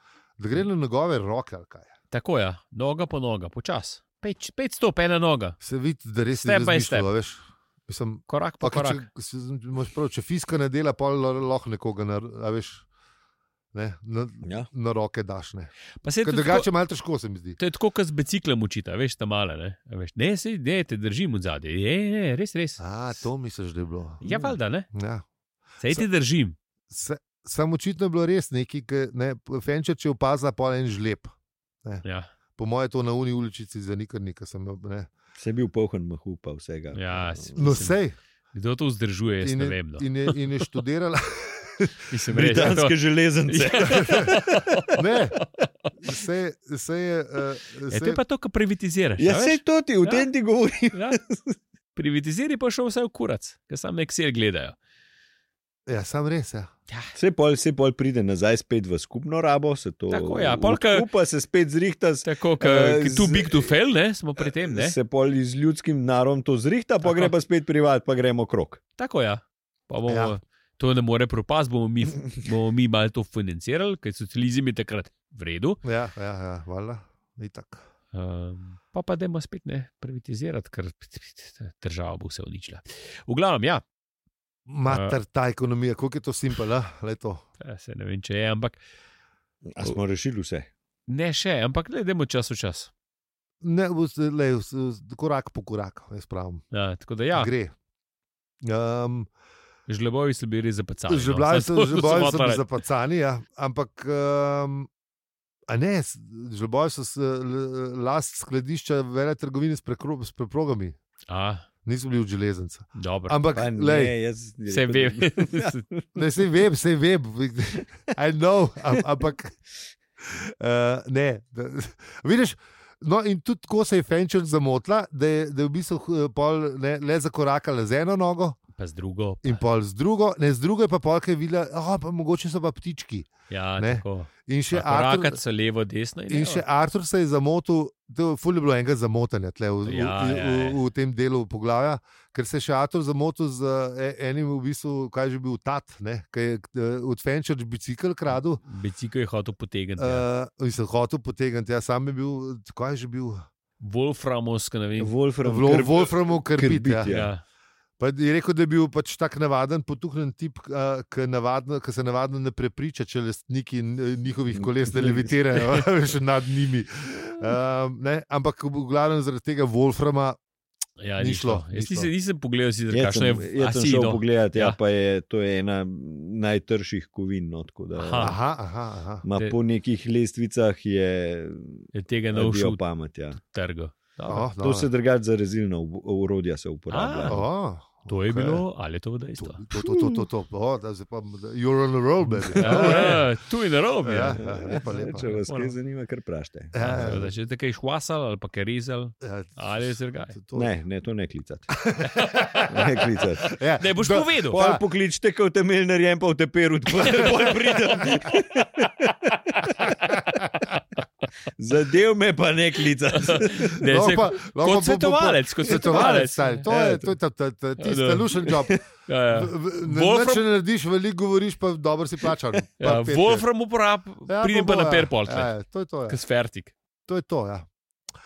da gre na njegove roke. ali kaj. Tako je, ja. noga po noga, počasi. Pet, pet stop, ena noga, Se vidi, da res Step ne by step. razmišljajo, veš. Mislim, korak po okay, korak. če, se- imaš prav, če fiska ne dela, pol lo- lahko nekoga na, a veš, ne, na, Ja. na roke daš. Ne. Pa se je Ker tudi tako- drugače je malo težko, se mi zdi. To je tako, kot z biciklom učita, veš, tam male. Ne, A veš, ne, sej, ne te držim od zadaj. Je, je, res, res. A, to misliš, da je bilo. Ja, valjda, ne. Ja. Sej te držim. se, sam očitno je bilo res nekaj, ki ne, Fenčer, če opazila, pa en žlep. Ja, Po mojem, to na uni uličici za nikarnika sem jo. Ne. Se je bil poln mahu, pa vsega. ja, s- No, mislim, sej. Kdo to vzdržuje, jaz In, ne je- vem. No. in, je, in je študirala. Mislim, res, da to, Ja. Britanske železnice. ne, sej, sej je. Uh, je, to je Ja, pa to, kar privatiziraš. Ja, a veš? se to ti, o Ja. tem ti govorim. Ja. Privatiziraj pa še vse v kurac, ker sam nek sir gledajo. ja, sam res. Ja. Vse pol, vse pol pride nazaj spet v skupno rabo, se to Tako, ja, pol, ke- Upa se spet zrihta, s- Tako, Eh, ki tu z- big to fail, ne, smo pri tem. Ne? se pol z ljudskim narom to zrihta, pa Tako. gre pa spet privat, pa gremo krok. Tako ja. Pa bomo, ja. Ja. To ne more propasti, bomo mi, bomo mi malo to financirali, ker socializem je takrat v redu. Ja, ja, ja, valjda. Itak. Um, pa pa dajmo spet ne privatizirati, ker država bo vse uničila. V glavnem, ja, Mater, ta ekonomija, koliko je to simpel, le to. eh, se ne vem, če je, ampak A smo rešili vse. ne še, ampak ne, dajmo čas v čas. Ne, vse- lej, vse- korak po korak, jaz pravim. Ja, tako da, ja, Gre. Um, žlebovi so bili res zapacani. Že bili so, Samo to že sem bili so hotel bili reči. zapacani, ja. ampak um, ne, s- že bili so s- l- last skladišča vele trgovine s, prekro, s preprogami, A, niso bili od železnice. dobro. Ampak, Pa lej, ne, jaz, Se ve. ne, sej vem, sej vem, I know, am- ampak uh, ne. Da, vidiš, no in tudi tako se je Fenčer zamotila, da je, da je v bistvu eh, pol, ne, le zakorakala z eno nogo Pa z drugo. in Pa, pol z drugo, ne z drugo je pa pol, ki je videla, oh, pa mogoče so pa ptički. ja, ne. tako. In še Artur, Rakat so levo, desno in, In še Artur se je zamotil, to ful je bilo enega zamotanja tle v, ja, v, Ja, ja, v, ja. v tem delu poglavja, ker se je še Artur zamotil z eh, enim, v bistvu, kaj je že bil tat, ne, ki je eh, od Fenčer bicikl kradel. Bicikl je hotel potegniti. Uh, Uh, in sem hotel potegniti, jaz sam je bil, kaj je že bil, Wolframovska, ne vem. Wolfram, Vlo, krv- Wolframov krbit. krbit, Ja. ja. Ja. Pa je rekel, da je bil pač tak navaden, potuhnjen tip, eh, ki navadno- ki se navadno ne prepriča, če lastniki eh, njihovih koles ne levitirajo, še nad njimi. Um, ne? Ampak v glavnem zaradi tega Wolframa, Ja, Ni ni šlo, šlo. ni Jaz šlo. nisem, nisem pogledal, si, Jaz kakšno sem, je jaz sem šel asido. pogledat, ja, Ja. ja. pa je to je ena najtrših kovin. No, tako da, Aha. aha, aha, aha. Ma Te- po nekih lestvicah je Je tega ne naučil ušel pamet. Ja. trgo. Dobro. Oh, No, To se drugače za rezilna ob- orodja se uporablja. A. Ja. oh, To je Okej. bilo, ali je to To, dejstvo. to, to, to, to, to. O, da se pa, you're on the roll, baby. Ja, tu in narobe. Ja, Ja. ja, lepa, lepa. Če vas Ono. kaj zanima, kar vprašajte. Ja, ja. Ja, če ste kaj švasali ali pa kaj rezali, Ja, ali je zrgaj. to- to- Ne, ne, to ne klicati. Ne klicati. Ja, Ne boš da- povedal. Pol pokličite, ko te mil narejem, pa v te peru, pa ne bolj pridem. Zadev me pa ne klicati. Ne, Lahko se, no, pa- lahko kot pa- svetovalec, kot svetovalec. stari, To Ja, je to- to je ta- ta- ta- tisti Ja, da. lušen job. Ja, ja. Wolfram- Če ne narediš, veliko govoriš, pa dobro si plačan. Pa Ja, pet- Wolfram uporab, Ja, pridem pa bo, na ja. perpolt, Ja, ja, to je to. Ja. ki je sfertik. To je to, ja.